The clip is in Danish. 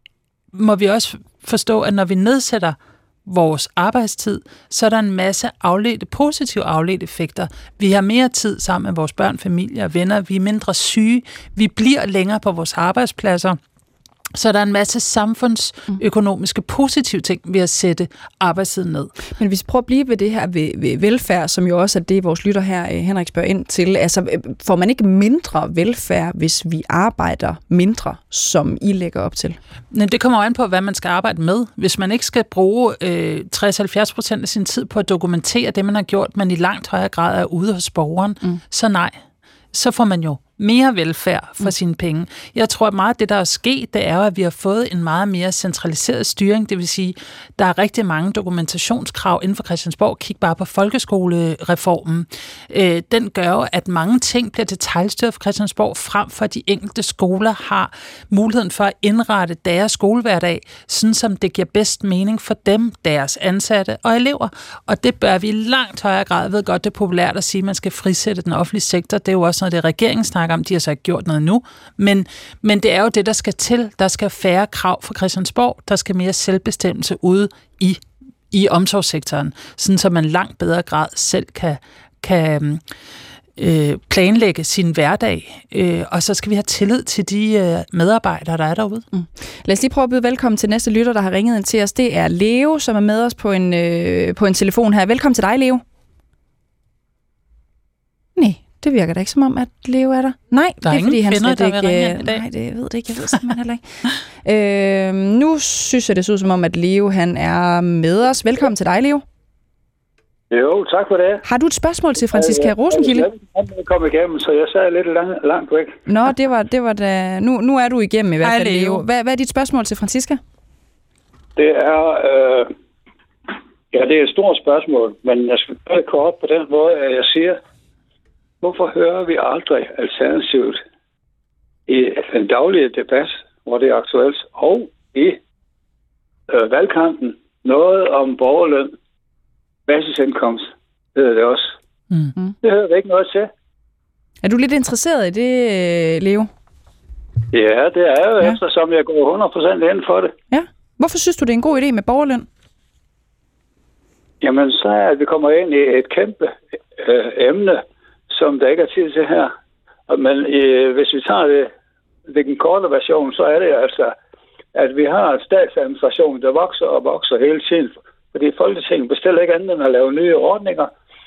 må vi også forstå, at når vi nedsætter vores arbejdstid, så er der en masse afledte, positive afledte effekter. Vi har mere tid sammen med vores børn, familie og venner. Vi er mindre syge. Vi bliver længere på vores arbejdspladser. Så der er en masse samfundsøkonomiske positive ting ved at sætte arbejdstiden ned. Men hvis vi prøver at blive ved det her ved, ved velfærd, som jo også er det, vores lytter her, øh, Henrik, spørger ind til. Altså, øh, får man ikke mindre velfærd, hvis vi arbejder mindre, som I lægger op til? Men det kommer an på, hvad man skal arbejde med. Hvis man ikke skal bruge øh, 60-70 procent af sin tid på at dokumentere det, man har gjort, men i langt højere grad er ude hos borgeren, mm. så nej. Så får man jo mere velfærd for mm. sine penge. Jeg tror, at meget af det, der er sket, det er, at vi har fået en meget mere centraliseret styring. Det vil sige, der er rigtig mange dokumentationskrav inden for Christiansborg. Kig bare på folkeskolereformen. Øh, den gør jo, at mange ting bliver detaljstyret for Christiansborg, frem for at de enkelte skoler har muligheden for at indrette deres skolehverdag, sådan som det giver bedst mening for dem, deres ansatte og elever. Og det bør vi i langt højere grad. Jeg ved godt, det er populært at sige, at man skal frisætte den offentlige sektor. Det er jo også noget, det regeringen snakker snakker om. De har så ikke gjort noget nu. Men, men det er jo det, der skal til. Der skal færre krav fra Christiansborg. Der skal mere selvbestemmelse ude i, i omsorgssektoren, sådan så man langt bedre grad selv kan, kan øh, planlægge sin hverdag, øh, og så skal vi have tillid til de øh, medarbejdere, der er derude. Mm. Lad os lige prøve at byde velkommen til næste lytter, der har ringet ind til os. Det er Leo, som er med os på en, øh, på en telefon her. Velkommen til dig, Leo. Det virker da ikke som om, at Leo er der. Nej, der er det er fordi, han slet ikke... Øh, nej, det jeg ved det ikke. Jeg ved simpelthen heller ikke. Øh, nu synes jeg, det ser ud som om, at Leo han er med os. Velkommen til dig, Leo. Jo, tak for det. Har du et spørgsmål til Franziska Rosenkilde? Jeg kom igennem, så jeg sad lidt lang, langt væk. Nå, det var, det var da... Nu, nu er du igennem i hvert fald, Leo. Hvad, hvad er dit spørgsmål til Franziska? Det er... Øh, ja, det er et stort spørgsmål, men jeg skal gøre det kort på den måde, at jeg siger, Hvorfor hører vi aldrig alternativet i den daglige debat, hvor det er aktuelt, og i øh, valgkampen noget om borgerløn, basisindkomst, hedder det også. Mm. Det hører vi ikke noget til. Er du lidt interesseret i det, øh, Leo? Ja, det er jo ja. eftersom jeg går 100% ind for det. Ja. Hvorfor synes du, det er en god idé med borgerløn? Jamen, så er at vi kommer ind i et kæmpe øh, emne, som der ikke er tid til her. Men øh, hvis vi tager det, det den korte version, så er det altså, at vi har en statsadministration, der vokser og vokser hele tiden. Fordi Folketinget bestiller ikke andet end at lave nye ordninger,